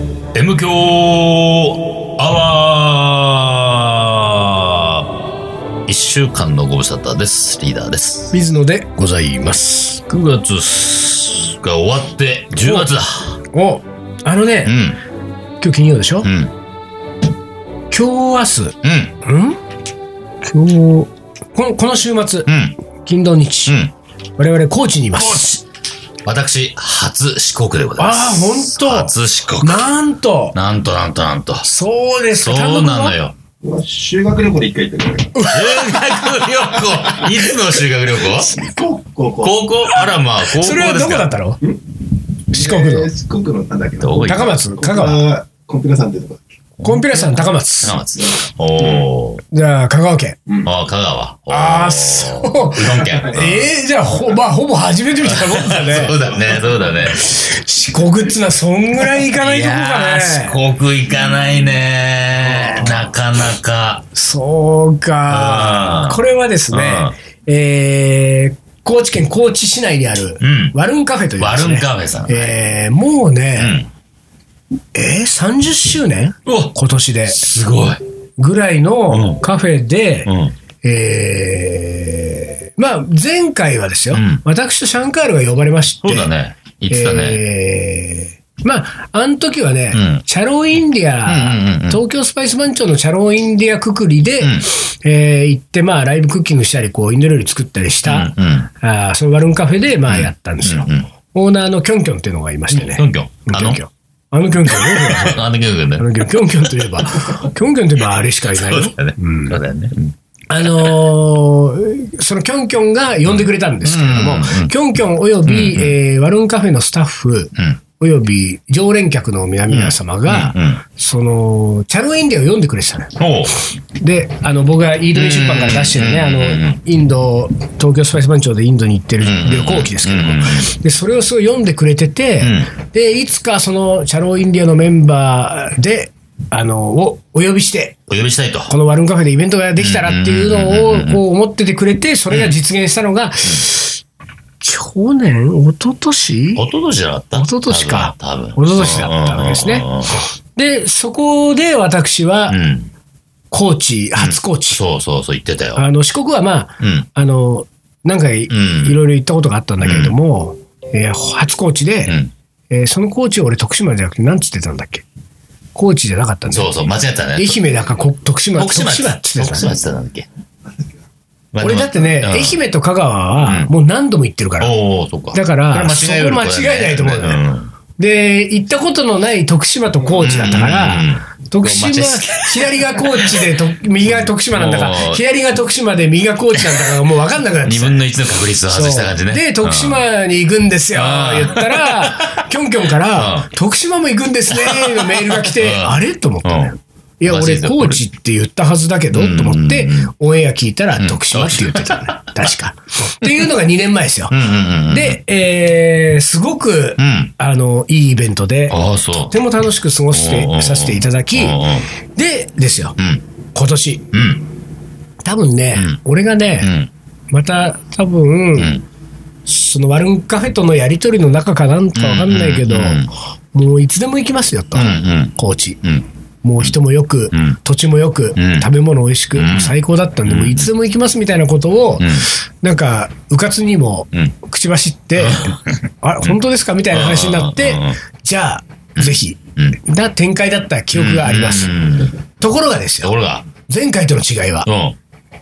M 強アワー一週間のご無沙汰です。リーダーです。水野でございます。 9月が終わって10月だ。おあのうね、ん、今日金曜でしょ、うん、今日明うん、日、ん今日、この、この週末、うん、金土日、うん。我々高知にいまコーす。チ私、初四国でございます。あーほんと初四国。なんと、なんとなんとなんと。そうですそか、うなのよ。修学旅行で一回行ったけ修学ど、旅行。いつの修学 旅行高高校。高校あらまあ、高校ですかそれはどこだったの四国えのー。四国のなんだっけな。どこ行った高松、香川。川。コンピュータさんってとこ。コンピュラさん高松高。松。おー。じゃあ、香川県。あー香川。おーああ、そう。うどん県。ええじゃあ、ほ、まあ、ほぼ初めてみたいなもんだ そね。うだね、そうだね。四国っつうのは、そんぐらい行かないいとこかやね。ー、四国行かないね。なかなか。そうかう。んこれはですね、えー、高知県高知市内にあるうん、ワルンカフェというでワすルね、ンカフェさん。えー、もうね、えー、30周年うん。お今年ですごい。ぐらいのうんカフェで、うん。えー、まあ、前回はですよ、うん私とシャンカールが呼ばれまして、そうだね。言ってたね。えーまあ、あの時はね、うんチャローインディア、うんうんうんうん東京スパイス番長のチャローインディアくくりで、んえー行って、まあ、ライブクッキングしたり、こう、インド料理作ったりした、うんうんあーそのワルンカフェで、まあ、やったんですよ、うんうんオーナーのキョンキョンっていうのがいましてね。キョンキョンあのキョン。あのキョンキョンねほらあの曲ねあ。のキョンキョンキョンとい えば、キョンキョンといえばあれしかいないそよ。うだね。そうだよね。うんあのーそのキョンキョンが呼んでくれたんですけれども、うんうんうんキョンキョンおよび、えーワルンカフェのスタッフ、うん。および常連客の皆々様が、うんうんその、チャルインディアを読んでくれてたのよ。おう。で、あの、僕がイードリー出版から出してるね、うんあうんうんの、インド、東京スパイス番長でインドに行ってる旅行記ですけどうんうんも、で、それをすごい読んでくれてて、で、いつかその、チャロインディアのメンバーで、あの、をお呼びして、お呼びしたいと。このワルンカフェでイベントができたらっていううんうんうんうのんをこう思っててくれて、それが実現したのが、去年、一昨年一昨年じゃなかった一昨年か多分。一昨年だったわけですねうんうんうんで、そこで私は、うんうん。高知、初高知。そうそうそう、言ってたよ。あの、四国はまあ、うん。あの、何回いうんろいろ行ったことがあったんだけれども、えー初高知で、うん。えーその高知を俺徳島じゃなくて、なんつってたんだっけ高知じゃなかったんだよそうそう、間違ったね。愛媛だかこ徳島、徳島徳島っつって徳たん島だっよつってたんだっけまあ俺だってね、うん愛媛と香川はうんもう何度も行ってるから。おおそうか。だからこれ間違えることだねそこ間違えないと思うよねんで、行ったことのない徳島と高知だったからうんうんうん、徳島ロマンチ、左が高知でと、右が徳島なんだかも、う左が徳島で右が高知なんだかがもう分かんなくなって二きた分の一の確率を外した感じね。で、徳島に行くんですよ、うん言った ら、キョンキョンからう、徳島も行くんですね、のメールが来て、うんあれと思ったのうよん。いや、マジ俺、で高知って言ったはずだけど、とん思ってう、オンエア聞いたら、徳島って言ってたのよ。確か。っていうのが2年前ですよう。ん。うんうんうん。、で、えー、すごくう、ん。あの、いいイベントで、ああ、そう。とても楽しく過ごしておうおうおうさせていただきおうおう、でですよ、うん。今年、うん。多分ね、俺がね、うん。また多分、んそのワルンカフェとのやり取りの中かなんとかわかんないけど、うんうんもういつでも行きますよと、うんうん高知。うん。もう人もよく、うん土地もよく、うん食べ物美味しく、ん最高だったんで、もういつでも行きますみたいなことを、んなんか、うかつにもうん、口走って、あれ、本当ですかみたいな話になってうんうんうんうん、じゃあ、ぜひ、な展開だった記憶がありますう。んうんところがですとよ、ころが、前回との違いはう、ん。